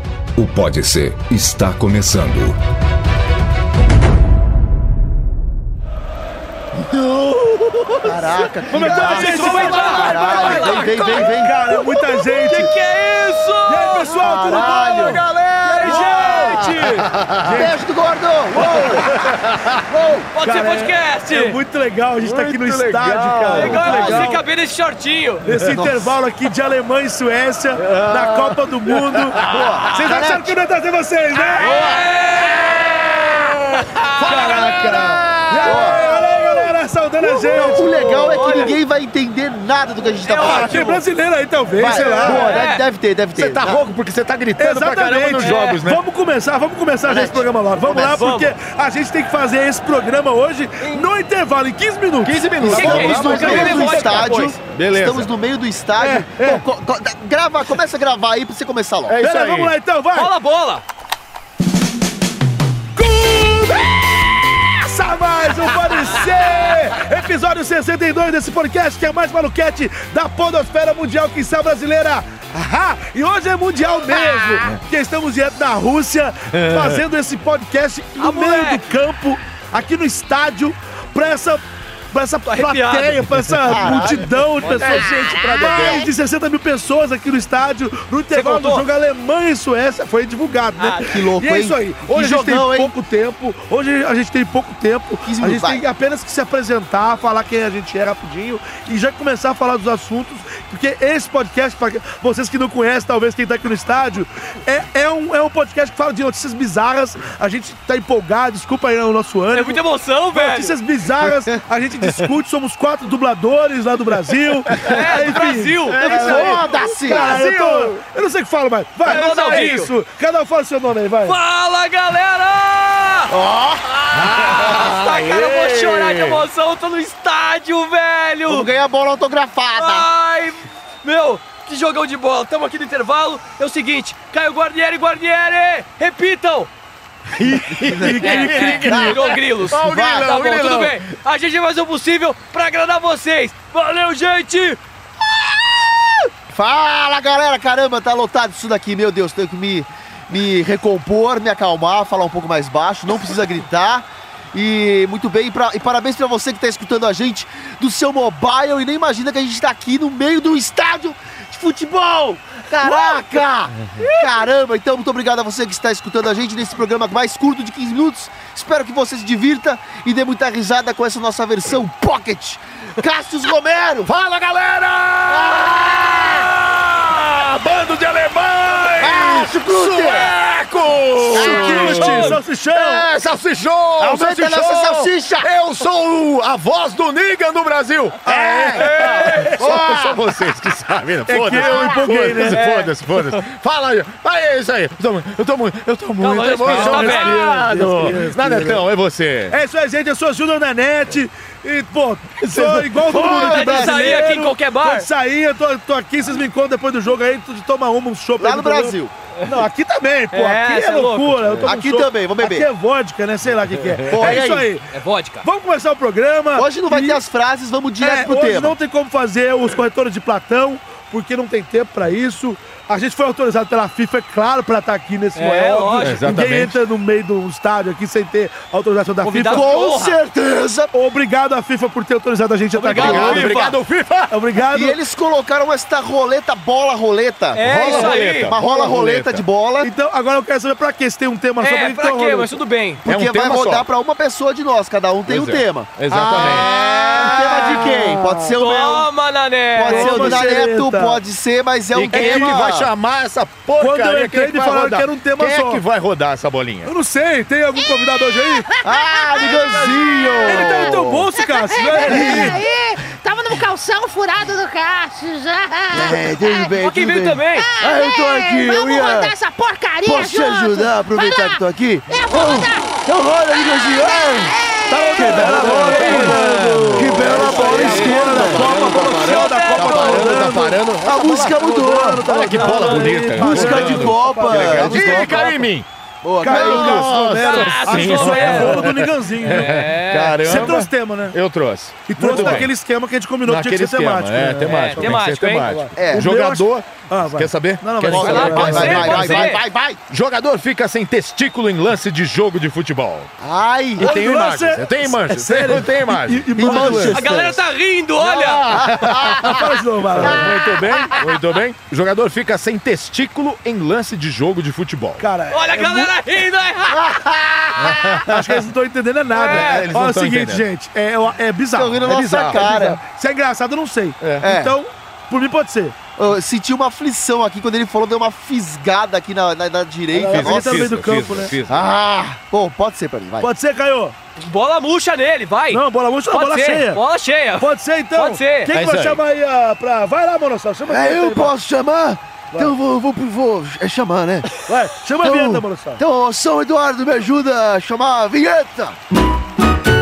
O Pode Ser está começando. Caraca, que Começou, gente, vamos entrar! Caralho, Vai, vem, vai, vem, vem, vem. Cara, é muita gente! Que que é isso? E aí, pessoal, tudo bom, Caralho. galera? gente! Beijo do gordo! Uou! Pode ser podcast! É muito legal, a gente tá aqui no Muito estádio, legal. cara. legal é Muito você caber nesse shortinho! Nesse intervalo aqui de Alemanha e Suécia, na Copa do Mundo. Vocês acharam que eu não ia trazer vocês, né? Caraca! E aí, olha aí, galera, saudando a gente. é O legal é que Olha. ninguém vai entender nada do que a gente tá É falando. Ah, tem brasileiro aí, talvez, Vai, sei lá. boa, né? deve- É. Deve ter, deve ter. Você tá rouco porque você tá gritando pra caramba Exatamente. É. nos jogos, né? Vamos começar, vamos começar já Começa. esse programa logo. Vamos lá, porque Começa. a gente tem que fazer esse programa hoje no intervalo, em 15 minutos. Tá 15 minutos. Que que é Vamos isso? lá, Estamos mas no Cadê vamos meio do Levante estádio. depois. Beleza. Estamos no meio do estádio. É, é. Pô, co- co- grava, começa a gravar aí pra você começar logo. É isso Pera, aí. vamos lá então, vai. Bola, bola! Começa mais um Pode Ser! Episódio 62 desse podcast que é mais maluquete da podosfera mundial, que está brasileira. Ahá! E hoje é mundial mesmo, porque estamos direto da Rússia, fazendo esse podcast no Ah, meio do moleque. campo, aqui no estádio, pra essa... Pra essa arrepiado. plateia, pra essa multidão de pessoas. gente, pra mais de 60 mil pessoas aqui no estádio, no intervalo do contou? jogo Alemanha e Suécia. Foi divulgado, né? Ah, que louco, e é hein? isso aí. Que Hoje a gente tem jogão, hein? pouco tempo. Hoje a gente tem pouco tempo. A 15 gente minutos, tem apenas que se apresentar, falar quem a gente é rapidinho e já começar a falar dos assuntos, porque esse podcast, para vocês que não conhecem, talvez quem tá aqui no estádio, é, é, um, é um podcast que fala de notícias bizarras. A gente tá empolgado, desculpa aí o nosso ânimo. É muita emoção, velho! Notícias bizarras, a gente discute, somos quatro dubladores lá do Brasil. É, do Brasil! Foda-se! Cara, eu, tô- eu não sei o que falo mais. Vai, Vai, é Ronaldinho. isso. Cada um fala o seu nome aí, vai. Fala, galera! Ó! Nossa, cara, eu vou chorar de emoção, eu tô no estádio, Vamos velho! ganhar a bola Ah, autografada. Ai, meu, que jogão de bola! Tamo aqui no intervalo, é o seguinte, Caio Guarnieri, Guarnieri, repitam! É, Virou grilos. Ó, Vá, o grilão, tá o bom, grilão. tudo bem. A gente vai fazer o possível pra agradar vocês. Valeu, gente! Fala, galera! Caramba, tá lotado isso daqui, meu Deus. Tenho que me, me recompor, me acalmar, falar um pouco mais baixo. Não precisa gritar. E muito bem, e, pra- e parabéns pra você que tá escutando a gente do seu mobile e nem imagina que a gente tá aqui no meio do estádio de futebol! Caraca! Caramba, então muito obrigado a você que está escutando a gente nesse programa mais curto de 15 minutos. Espero que você se divirta e dê muita risada com essa nossa versão Pocket. Cássius Romero! Fala, galera! Bando de alemães! Ah, Chucrute! Suecos! Salsichão, salsichão. É, salsichão! Aumenta a nossa salsicha! Eu sou o- a voz do Niga no Brasil! É! Só, só vocês que sabem, né? que Foda-se! eu empolguei, né? Foda-se, foda-se, foda-se! Fala aí! Aí, é isso aí! Eu tô muito, eu tô muito, eu tô muito respira, tá emocionado! Nada então, é você! É isso aí, gente. Eu sou Júnior na net. E, pô, sou igual todo mundo Pode aqui brasileiro. sair aqui em qualquer bar. Pode sair, eu tô, tô aqui, vocês me encontram depois do jogo aí, tudo toma uma, um chopp. aí Lá no Brasil. programa. Não, aqui também, pô. É, aqui cê é é louco. loucura. eu tomo Aqui chopp. também, vou beber. Aqui é vodka, né? Sei lá o que, que é. Pô, e é isso aí? aí. É vodka. Vamos começar o programa. Hoje não vai E- ter as frases, vamos direto É, pro hoje tema. não tem como fazer os corretores de Platão, porque não tem tempo pra isso. A gente foi autorizado pela FIFA, é claro, pra estar aqui nesse É, momento. lógico. Exatamente. Ninguém entra no meio de um estádio aqui sem ter autorização da Convidado FIFA. Com Porra. certeza! Obrigado à FIFA por ter autorizado a gente a estar aqui. Obrigado, Obrigado, FIFA. obrigado, FIFA! Obrigado. E eles colocaram esta roleta, bola roleta. É Rola isso aí. roleta. É um Uma rola roleta de bola, Então, agora eu quero saber pra quê? Se tem um tema sobre É, então, pra quê? Rodolfo. Mas tudo bem. É um porque vai tema rodar só. pra uma pessoa de nós, cada um tem um Pois é. tema. Exatamente. Ah, um tema de quem? Pode ser o Mel, Toma, Nané! pode ser Toma, o Neto, Sereta. pode ser, mas é E um quem é tema. que vai chamar essa Quando eu porcaria? entrei, Quem é que me vai falaram rodar? que era um tema Quem só. é que vai rodar essa bolinha? Eu não sei, tem algum convidado hoje aí? Ah, amigãozinho! Ele tá no teu bolso, Cássio. É, né? Aí, tava no calção furado do Cássio já. É, tudo bem, Ó, quem tudo bem. veio também? Ah, eu tô aqui, Vamos eu ia- rodar essa porcaria Posso te junto. ajudar, Vai aproveitar lá. que tô aqui? Oh. Eu vou rodar. Tá Então roda, amigãozinho! Ai, É. que da hora, que Chutando é a bola esquerda da Copa, bola oficial da Copa tá Tá rolando. parando, tá A é música mudou. parando. Olha que bola bonita. Música de é Copa. Ih, caiu em mim. Boa, Caiu o caiu. Cássio Romero. Cássio Acho que isso aí é Romero. rolo do Niganzinho, né? É. É. Caramba. Você trouxe tema, né? Eu trouxe. E trouxe É, Muito bem. daquele esquema que a gente combinou que tinha Naquele que ser esquema. temático. É, né? temático. É, tem que ser temático, hein? temático. É. O jogador... Ah, vai. Quer saber? Não, não, Quer mas vai saber? lá, Quer Vai, pode saber? vai, ser, vai, vai, pode vai, ser. vai, vai. Jogador fica sem testículo em lance de jogo de futebol. Ai. Eu tenho lance- imagens. Eu tenho É imagens. sério? Eu tenho imagens. E, e, E Manchester. A galera tá rindo, olha! Fala de novo, vai lá. Muito bem, muito bem. O jogador fica sem testículo em lance de jogo de futebol. Cara, Olha a é muito- galera rindo! é. Tá, acho que eles não estão entendendo nada. É, eles não Olha o tão seguinte, entendendo. gente, é, é bizarro. Estão rindo é na nossa bizarro, É cara. bizarro. Se é engraçado, eu não sei. É. Então, por mim pode ser. Eu senti uma aflição aqui quando ele falou, deu uma fisgada aqui na, na, na direita. Fiz, Nossa. tá no meio do campo, né? Ah, bom, pode ser pra mim, vai. Pode ser, Caio? Bola murcha nele, vai! Não, bola murcha, não, Pode bola ser, cheia. bola cheia! Pode ser, então? Pode ser. Quem É que vai isso aí. chamar aí ah, pra... Vai lá, Monossauro, chama a É, eu vinheta aí, tá vai. posso chamar? Então vou, vou, vou, é chamar, né? Vai, chama a vinheta, Monossauro. então, São Eduardo, me ajuda a chamar a vinheta!